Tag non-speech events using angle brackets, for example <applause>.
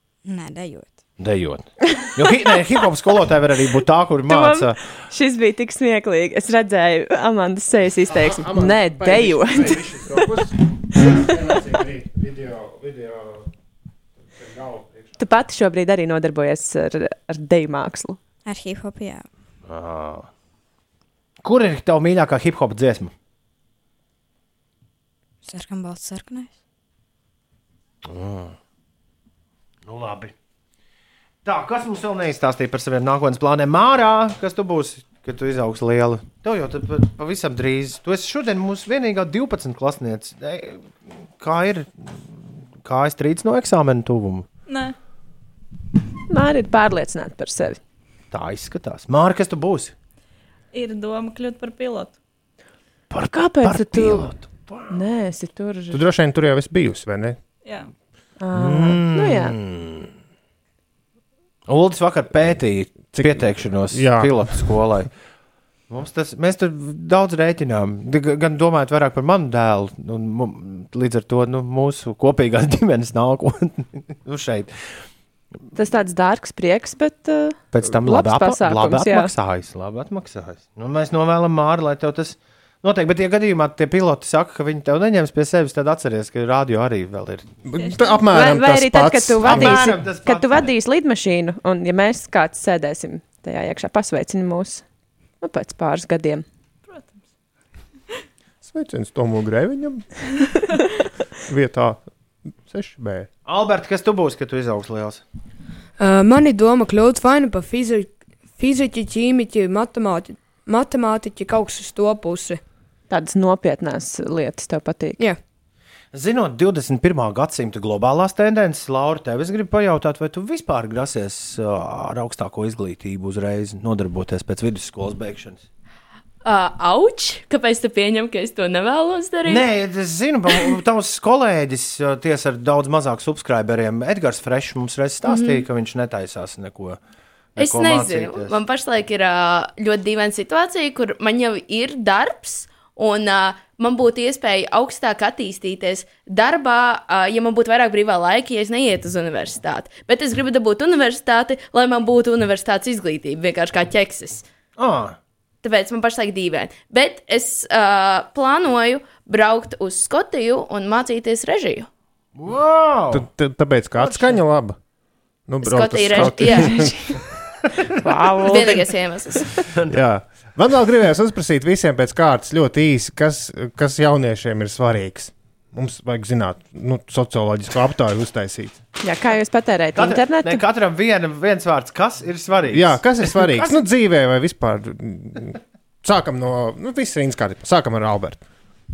Nē, dejot. Dejot. Jo hi, ne, hip-hop skolotāja var arī būt tā, <laughs> kur māca. Šis bija tik smieklīgi. Es redzēju, Amandas sejas izteiksmi. Nē, dejot. Tu pati šobrīd arī nodarbojies ar, ar deju mākslu. Ar hip-hop, jā. Ā. Kur ir tava mīļākā hip-hop dziesma? Sarkan balsts, sarkanais. Nu, labi. Tā, kas mums vēl neizstāstīja par saviem nākotnes plāniem? Mārā, kas tu būsi, kad tu izaugs liela? Tev jau tad pa- pavisam drīz. Tu esi šodien mūsu vienīgā 12 klasniece. Ei, Kā ir? Kā es trīc no eksāmena tuvuma? Nē. Māra ir pārliecināta par sevi. Tā izskatās. Māra, kas tu būsi? Ir doma kļūt par pilotu. Par Kāpēc par tu- pilotu? Nē, esi tur. Tu droši vien tur jau esi bijusi, vai ne? Jā. Ā, Nu, jā. Mm. Uldis vakar pētīja Cik... pieteikšanos Jā. pilotu skolai. Mums Tas, mēs tur daudz rēķinām. G- Gan domājot vairāk par manu dēlu, un mu- līdz ar to nu, mūsu kopīgās <laughs> ģimenes nākotni nu, šeit. Tas tāds dārgs prieks, bet uh, Pēc tam labs labi, apa, pasākums, labi jā. atmaksājas. Labi atmaksājas. Nu, mēs novēlam Māri, lai tev tas notiek. Bet, ja gadījumā tie piloti saka, ka viņi tev neņems pie sevis, tad atceries, ka radio arī vēl ir. Vai, vai arī tad, kad tu vadīsi, Apmēram tas kad tu vadīsi lidmašīnu, un ja mēs kāds sēdēsim tajā iekšā, pasveicini mūs nu, pēc pāris gadiem. Sveiciens Tomu <laughs> Grēviņam. Vietā 6B. Alberti, kas tu būsi, kad tu izaugs liels? Uh, man ir doma kļūt vainu par fizi fiziķi, ķīmiķi, matemāti matemātiķi, kaut kas uz to pusi. Tādas nopietnās lietas tev patīk. Jā. Zinot 21. gadsimta globālās tendences, Laura, tev es gribu pajautāt, vai tu vispār grasies ā, ar augstāko izglītību uzreiz nodarboties pēc vidusskolas beigšanas? Uh, auč, kāpēc tu pieņem, ka es to nevēlos darīt? Nē, es zinu, ka tavs kolēģis, ā, tiesa ar daudz mazāk subscriberiem, Edgars Frešs, mums reiz stāstīja, mm Mhm. -hmm. ka viņš netaisās neko. Es neko nezinu. mācīties. Man pašlaik ir ā, ļoti dīvaina situācija, kur man jau ir darbs, un ā, man būtu iespēja augstāk attīstīties darbā, ā, ja man būtu vairāk brīvā laika, ja es neietu uz universitāti. Bet es gribu dabūt universitāti, lai man būtu universitātes izglītība, vienkārši kā ķeksis. Ah. Tāpēc man pašlaik ir dīvaini. Bet es uh, plānoju braukt uz Skotiju un mācīties režiju. Wow! Tad- tad- Tāpēc kā atskaņa laba. Nu, braukt uz Skotija reži- jā, reži. Wow. Vienīgais iemesls. Jā. Man vēl gribējās uzprasīt visiem pēc kārtas ļoti īsi, kas, kas jauniešiem ir svarīgs. Mums vajag zināt, nu, socioloģisku aptauju uztaisīt. Jā, kā jūs patērējat Katra- internetu? Ne, katram viena, viens vārds, kas ir svarīgs? Jā, kas ir svarīgs? Kas- nu, dzīvē vai vispār? Mm, Sākam no, nu, viss rīns kārtībā. Sākam ar Albertu.